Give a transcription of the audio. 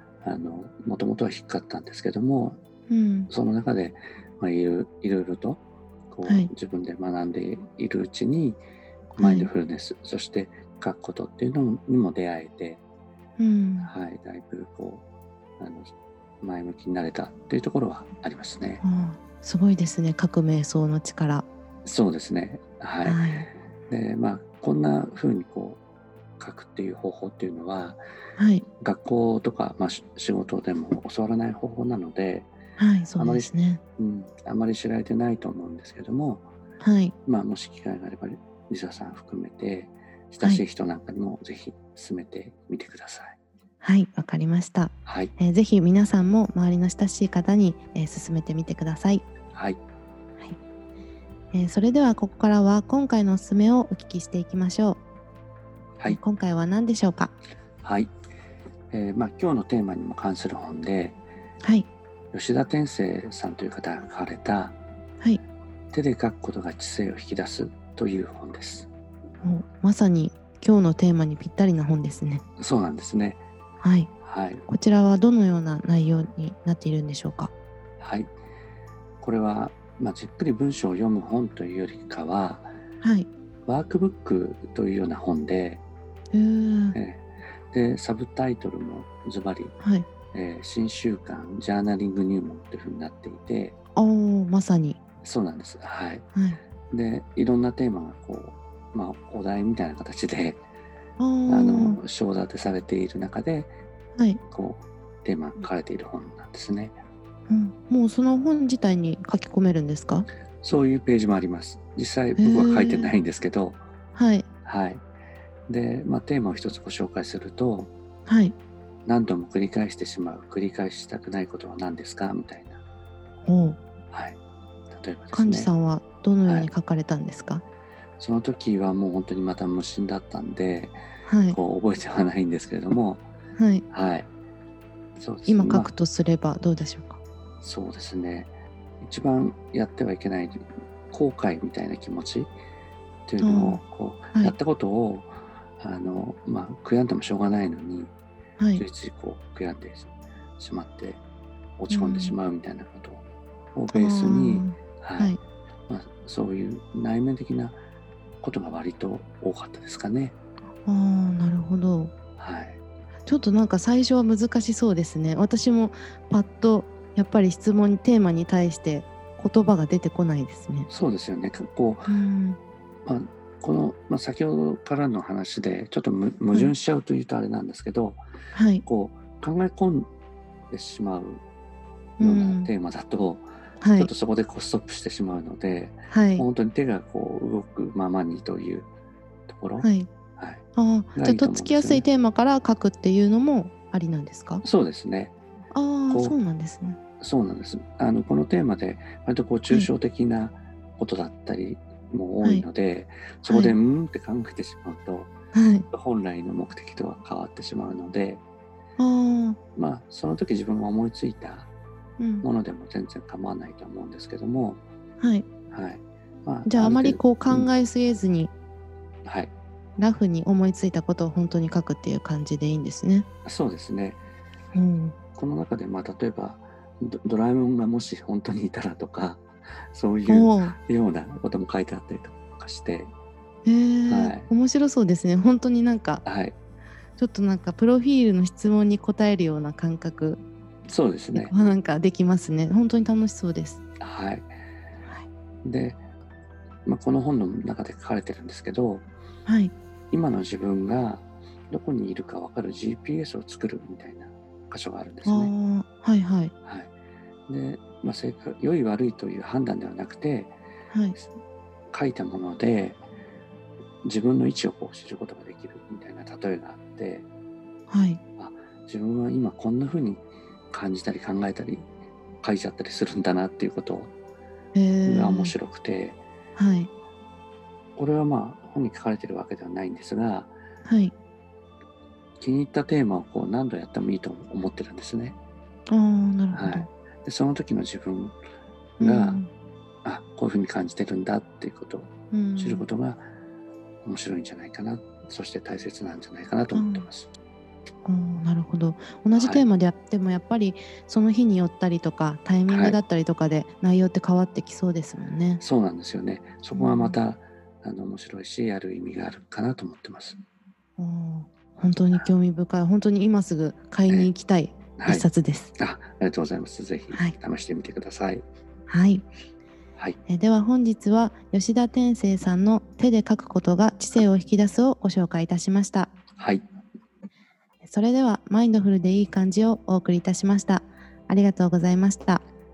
あのもともとは低かったんですけどもうん、その中で、まあ、いろいろいろとこう、はい自分で学んでいるうちにはいマインドフルネス、そして書くことっていうのにも出会えて、うん、あはい、だいぶこうあの前向きになれたっていうところはありますね。あすごいですね。各瞑想の力。そうですね、はいはい、でまあ、こんな風にこう書くっていう方法っていうのははい、学校とか、まあ、し仕事でも教わらない方法なので、はい、そうですね。うん、あまり知られてないと思うんですけども、はい、まあ、もし機会があればリサさん含めて親しい人なんかにもぜひ進めてみてください。はい、わかりました。はい、えーぜひ皆さんも周りの親しい方に、えー進めてみてください。はい、えーそれではここからは今回のおすすめをお聞きしていきましょう。はいえー今回は何でしょうか。はいえーまあ、今日のテーマにも関する本ではい、吉田天成さんという方が書かれたはい、 「手で書くことが知性を引き出す」という本です。もうまさに今日のテーマにぴったりな本ですね。そうなんですね。はい、はい、こちらはどのような内容になっているんでしょうか。はい、これは、まあ、じっくり文章を読む本というよりかははい、ワークブックというような本でうーええでサブタイトルもズバリはい、 「えー新習慣ジャーナリング入門」というふうになっていておーまさに。そうなんですはいはい。でいろんなテーマがこう、まあ、お題みたいな形でああーの章立てされている中ではい、こうテーマが書かれている本なんですねうん、もうその本自体に書き込めるんですか。そういうページもあります実際僕は書いてないんですけど、はい、はいで、まあ、テーマを一つご紹介するとはい、何度も繰り返してしまう繰り返したくないことは何ですかみたいなおう、はい。例えばです幹事ねさ。んはどのように書かれたんですか。その時はもう本当にまた無心だったんで、はい、こう覚えてはないんですけれども、はい、はい。そうですね今書まくとすればどうでしょうか。あそうですね。一番やってはいけない後悔みたいな気持ちというのを、こう、はいやったことをあのまあ悔やんでもしょうがないのに、はついい、ついこう悔やんでしまって落ち込んでしまうみたいなことをベースに、あーははいい、まあ、そういう内面的なことが割と多かったですかね。ああ、なるほど。はい、ちょっとなんか最初は難しそうですね。私もパッとやっぱり質問テーマに対して言葉が出てこないですね。そうですよね。こううん、まあ、この、まあ、先ほどからの話でちょっとむ矛盾しちゃうというとあれなんですけど、はい、こう考え込んでしまうよう、うなんテーマだと、はちょっいと、そこでこうストップしてしまうので、はい、本当に手がこう動くままにというところ、はい。はいああ、がじゃいあいとと思うっんですよねつきやすいテーマから書くっていうのもありなんですか。そうですねああ、こうそうなんですね。そうなんですあのこのテーマで割とこう抽象的なことだったりも多いので、そこではういーんって考えてしまうと、はい。本来の目的とは変わってしまうのでああ、まあその時自分が思いついたうん、ものでも全然構わないと思うんですけども、はい。はいまじゃああまりこう考え、えすぎずに、うんはいラフに思いついたことを本当に書くっていう感じでいいんですね。そうですねうん、この中で、まあ、例えばドドラえもんがもし本当にいたらとか そういうよおお、うなことも書いてあったりとかして、えーはい面白そうですね。本当になんかはい、ちょっとなんかプロフィールの質問に答えるような感覚、そうですね。なんかできますね。本当に楽しそうです。はい、で、まあ、この本の中で書かれてるんですけどはい。今の自分がどこにいるか分かる GPS を作るみたいな箇所があるんですね。ああ、はいはいはい、で、まあ、正解良い悪いという判断ではなくてはい。書いたもので自分の位置をこう知ることができるみたいな例えがあってはい。自分は今こんな風に感じたり考えたり書いちゃったりするんだなっていうことえー、が面白くて、はいこれはまあ本に書かれてるわけではないんですがはい。気に入ったテーマをこう何度やってもいいと思ってるんですね。ああ、なるほはど。い、でその時の自分うんが、あこういう風に感じてるんだっていうことをうん知ることが面白いんじゃないかな、そして大切なんじゃないかなと思ってます。うんなるほど同じテーマでやってもやっぱりその日によったりとかタイミングだったりとかで内容って変わってきそうですもんね。そうなんですよね。そこがまた、あの面白いし、ある意味があるかなと思ってます。うん本当に興味深い本当に今すぐ買いに行きたいは一い。冊です。あ、ありがとうございます。ぜひはい試してみてください。はいはい。えでは本日は吉田天成さんの「手で書くことが知性を引き出す」をご紹介いたしました。はい。それではマインドフルでいい感じをお送りいたしました。ありがとうございました。あ